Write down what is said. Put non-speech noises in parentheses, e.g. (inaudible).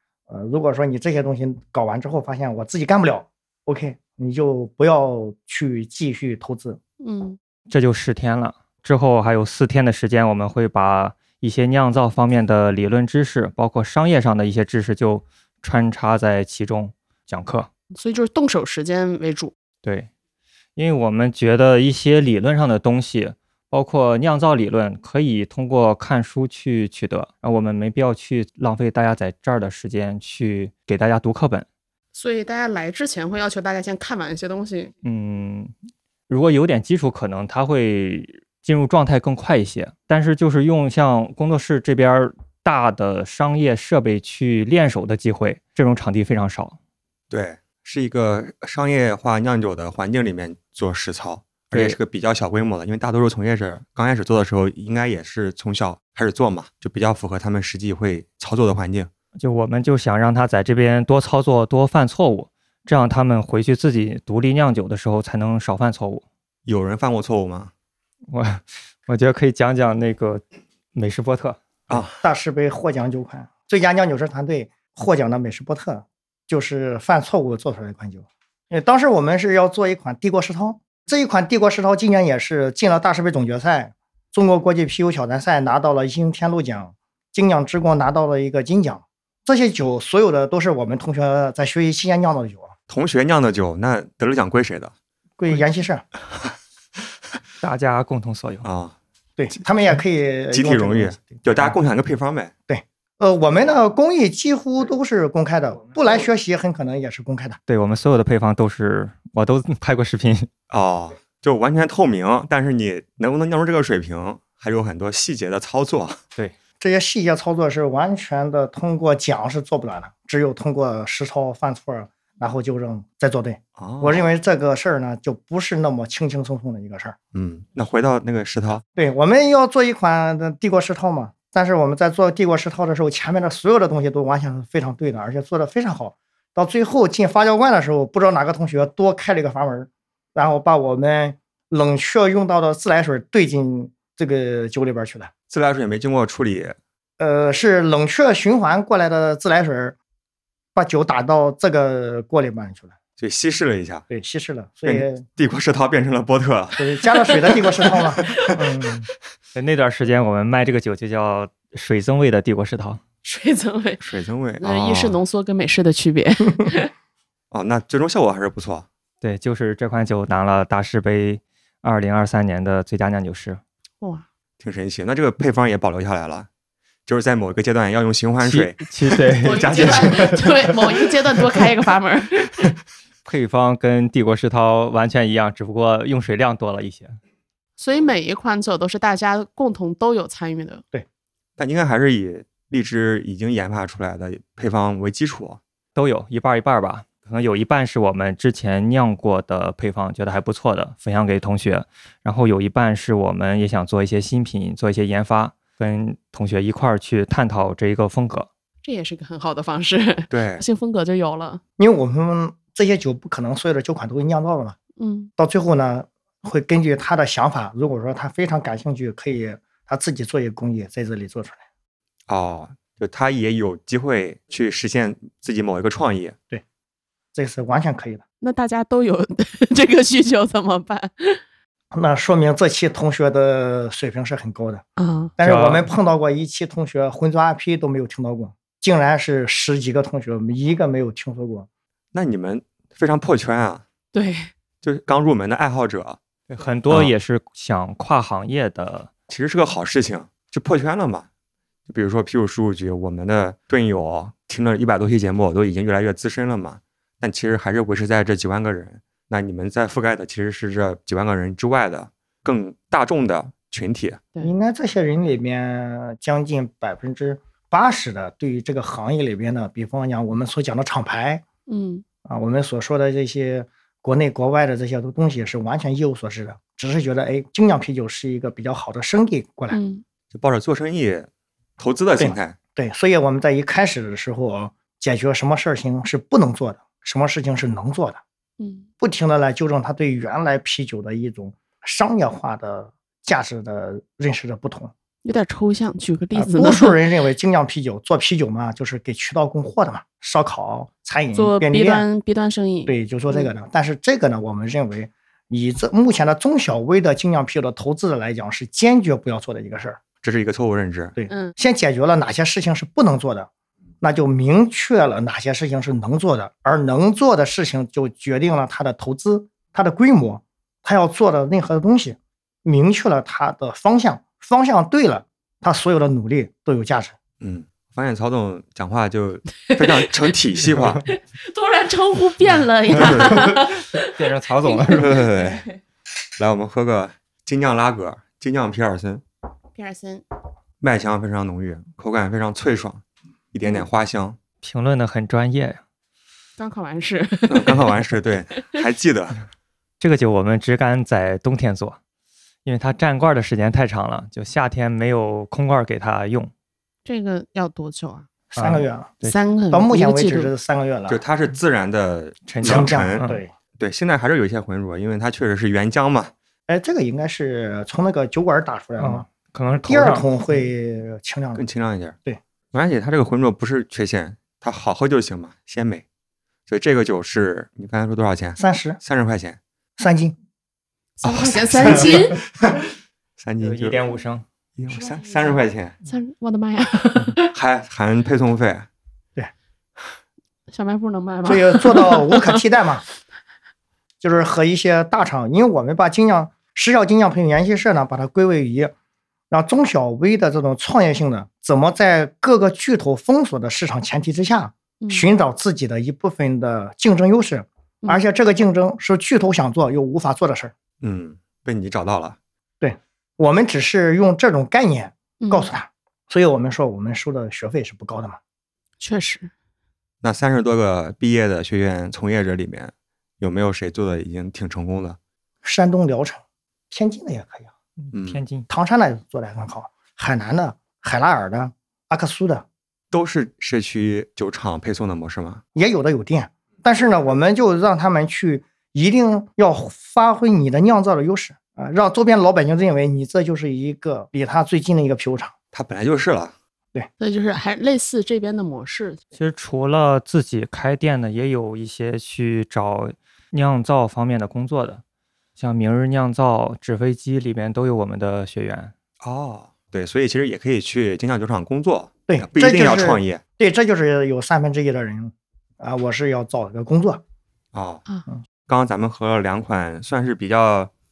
呃，如果说你这些东西搞完之后发现我自己干不了，OK，你就不要去继续投资。嗯这就十天了。之后还有四天的时间，我们会把一些酿造方面的理论知识，包括商业上的一些知识，就穿插在其中讲课。所以就是动手时间为主。对，因为我们觉得一些理论上的东西，包括酿造理论，可以通过看书去取得，而我们没必要去浪费大家在这儿的时间去给大家读课本。所以大家来之前会要求大家先看完一些东西。 (laughs) 嗯，如果有点基础，可能他会进入状态更快一些。但是就是用像工作室这边儿大的商业设备去练手的机会，这种场地非常少。对，是一个商业化酿酒的环境里面做实操，而且对是个比较小规模的，因为大多数从业者刚开始做的时候，应该也是从小开始做嘛，就比较符合他们实际会操作的环境。就我们就想让他在这边多操作、多犯错误，这样他们回去自己独立酿酒的时候才能少犯错误。有人犯过错误吗？我我觉得可以讲讲那个美式波特，大师杯获奖酒款，最佳酿酒师团队获奖的美式波特，就是犯错误做出来的一款酒。呃，当时我们是要做一款帝国石涛，这一款帝国石涛今年也是进了大师杯总决赛，中国国际啤酒挑战赛拿到了新天路奖，精酿之光拿到了一个金奖。这些酒所有的都是我们同学在学习期间酿造的酒，同学酿的酒，那得了奖归谁的归研习社，大家共同所有。啊？对他们也可以 (laughs) 集体用这个荣誉东西，对就大家共享一个配方呗。呃，我们的工艺几乎都是公开的，不来学习很可能也是公开的。对我们所有的配方都是，我都拍过视频。哦，就完全透明，但是你能不能酿出这个水平，还有很多细节的操作。这些细节操作是完全的通过讲是做不了的，只有通过实操、犯错，然后纠正再做对。哦，我认为这个事儿呢，就不是那么轻轻松松的一个事儿。嗯，那回到那个石涛，对，我们要做一款的帝国石涛嘛，但是我们在做帝国石涛的时候，前面的所有的东西都完全是非常对的，而且做的非常好。到最后进发酵罐的时候，不知道哪个同学多开了一个阀门儿，然后把我们冷却用到的自来水兑进这个酒里边儿去了。自来水没经过处理，呃，是冷却循环过来的自来水儿，把酒打到这个锅里面去了，就稀释了一下，对，稀释了，所以变帝国石涛变成了波特。 (laughs) 就是加了水的帝国石 (laughs) 涛嘛。嗯，对那段时间我们卖这个酒就叫水增味的帝国石涛。水 (laughs) 增味，水增 (laughs) 味，那意式哦浓缩跟美式的区别。哦，那最终效果还是不错。对，就是这款酒拿了大师杯二零二三年的最佳酿酒师，哇，挺神奇。那这个配方也保留下来了，就是在某一个阶段要用循环水，其 (laughs) 对 (laughs) 某一加个阶进去段对某一个阶段多开一个阀 (laughs) 门儿。配方跟帝国石涛完全一样，只不过用水量多了一些。 (laughs) 所以每一款酒都是大家共同都有参与的。但应该还是以荔枝已经研发出来的配方为基础。都有一半儿一半儿吧，可能有一半是我们之前酿过的配方，觉得还不错的，分享给同学；然后有一半是我们也想做一些新品，做一些研发，跟同学一块儿去探讨这一个风格。这也是个很好的方式， (laughs) 对，新风格就有了。因为我们这些酒不可能所有的酒款都会酿造的嘛，嗯，到最后呢，会根据他的想法，如果说他非常感兴趣，可以他自己做一个工艺在这里做出来。哦，就他也有机会去实现自己某一个创意。这是完全可以的。那大家都有 (laughs) 这个需求怎么办？那说明这期同学的水平是很高的，啊，但是这我们碰到过一期同学浑浊 IP 都没有听到过，竟然是十几个同学，我们一个没有听说过。那你们非常破圈啊， (laughs) 对，就是刚入门的爱好者，对很多啊也是想跨行业的，其实是个好事情，就破圈了嘛。就比如说啤酒事务局，我们的队友听了一百多期节目，都已经越来越资深了嘛。但其实还是维持在这几万个人。那你们在覆盖的其实是这几万个人之外的更大众的群体。对应该这些人里面，将近百分之八十的对于这个行业里边的，比方讲我们所讲的厂牌嗯，啊，我们所说的这些国内国外的这些都东西是完全一无所知的，只是觉得哎，精酿啤酒是一个比较好的生意过来。嗯，就抱着做生意、投资的心态。对，所以我们在一开始的时候解决什么事情是不能做的，什么事情是能做的，嗯，不停的来纠正他对原来啤酒的一种商业化的价值的认识的不同。有点抽象，举个例啊子呢多？数人认为精酿啤酒做啤酒嘛，就是给渠道供货的嘛，烧烤、餐饮、做便利 B 店，端嗯 B 端生意，，对，就做这个的。但是这个呢，我们认为以这目前的中小微的精酿啤酒的投资者来讲，是坚决不要做的一个事儿。这是一个错误认知。对，嗯先解决了哪些事情是不能做的，那就明确了哪些事情是能做的，而能做的事情就决定了他的投资、他的规模、他要做的任何的东西，明确了他的方向，方向对了，他所有的努力都有价值。嗯，发现曹总讲话就非常成体系 (laughs) 化。 (laughs) 突然称呼变 (laughs) 了呀，变成曹总 (laughs) 了。对，来，我们喝个精酿拉格、精酿皮尔森，皮尔森，麦香非常浓郁，口感非常脆爽，一点点花香。 (laughs) 评论的很专业呀。刚考完 (laughs) 试，嗯刚考完试，对，还记得。这个酒我们只敢在冬天做，因为它占罐的时间太长了，就夏天没有空罐给它用。这个要多久啊？三个月了，对三个到目前嗯一个为季止度是三个月了就。它是自然的沉酿降陈，嗯对，对，现在还是有一些浑浊，因为它确实是原浆嘛。哎，这个应该是从那个酒馆打出来的嗯嘛，，可能是头第二上桶嗯会清亮的更。清亮一点。对，没关系，它这个浑浊不是缺陷，它好喝就行嘛，鲜美。所以这个酒是你刚才说多少钱？三十三十块钱，三斤，哦三块钱三斤，三斤就一点五升。一点五三三十块钱，三，我的妈呀！还含配送费。小卖部能卖吗所？以做到无可替代嘛。 (laughs) 就是和一些大厂，因为我们把精酿时效精酿培训研习社呢，把它归为于让中小微的这种创业性的，怎么在各个巨头封锁的市场前提之下，嗯寻找自己的一部分的竞争优势，嗯而且这个竞争是巨头想做又无法做的事儿。嗯，被你找到了。嗯我们只是用这种概念告诉他，所以我们说我们收的学费是不高的嘛。确实，那三十多个毕业的学员从业者里面，有没有谁做的已经挺成功的？山东聊城、天津的也可以啊，嗯天津唐山的做的也很好，海南的、海拉尔的、阿克苏的都是社区酒厂配送的模式吗？也有的有店，但是呢，我们就让他们去，一定要发挥你的酿造的优势啊，让周边老百姓认为你这就是一个离他最近的一个啤酒厂。它本来就是了。所以就是还类似这边的模式，其实除了自己开店的，也有一些去找酿造方面的工作的，像明日酿造、纸飞机里面都有我们的学员。哦，对，所以其实也可以去精酿酒厂工作，对不一这定就要是创业对，这就是有三分之一的人啊，我是要找一个工作。哦。啊刚刚咱们喝了两款，算是比较